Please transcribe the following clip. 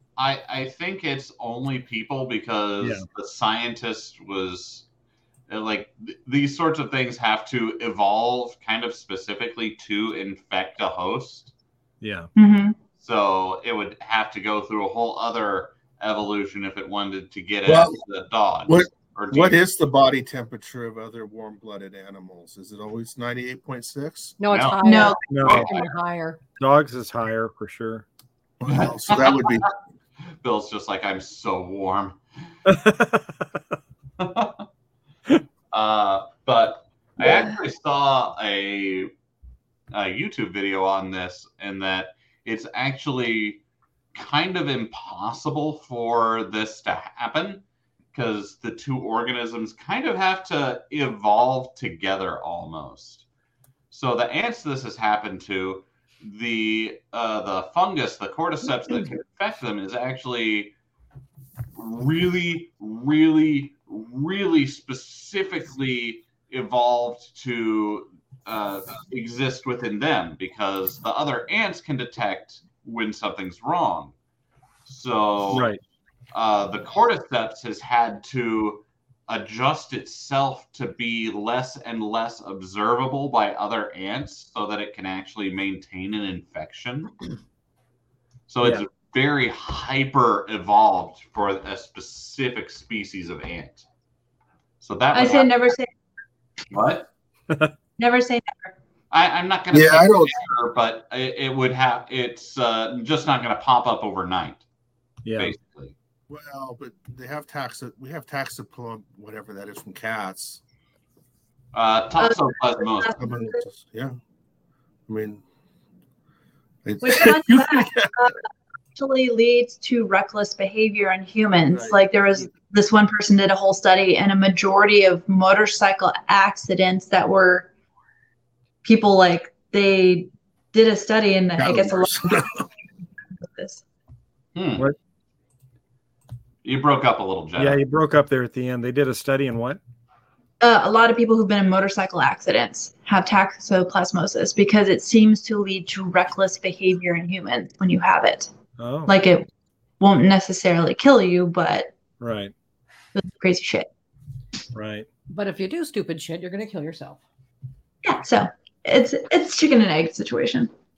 I, I think it's only people because Yeah. the scientist was uh, like th- these sorts of things have to evolve kind of specifically to infect a host. Yeah. hmm So it would have to go through a whole other evolution if it wanted to get Well, at the dog. what- or What deer. the body temperature of other warm-blooded animals? Is it always ninety-eight point six? No, it's No. higher. No, No, Fucking higher. dogs is higher for sure. Wow, so that would be Bill's just like I'm so warm. uh, but I actually saw a, a YouTube video on this, and that it's actually kind of impossible for this to happen because the two organisms kind of have to evolve together almost. So the ants this has happened to, the uh, the fungus, the cordyceps that can infect them, is actually really, really, really specifically evolved to uh, exist within them because the other ants can detect when something's wrong. So Right. Uh, the cordyceps has had to adjust itself to be less and less observable by other ants so that it can actually maintain an infection. So it's very hyper evolved for a specific species of ant. So that I would say have- never say what? never say I, I'm not going to Yeah, say I don't- sure, but it, it would have. It's uh, just not going to pop up overnight. Yeah. Basically, well, but they have taxa. We have taxoplum, whatever that is from cats. uh, toxoplasmosis. I mean, yeah. I mean, it's, Which fun fact, uh, actually leads to reckless behavior in humans. Right. Like there was this one person did a whole study, and a majority of motorcycle accidents that were people like they did a study, and I guess a lot of this. Hmm. What? You broke up a little, Jeff. Yeah, you broke up there at the end. They did a study in what? Uh, a lot of people who've been in motorcycle accidents have toxoplasmosis because it seems to lead to reckless behavior in humans when you have it. Oh, Like it won't necessarily kill you, but right, crazy shit. right. But if you do stupid shit, you're gonna kill yourself. Yeah, so it's it's chicken and egg situation.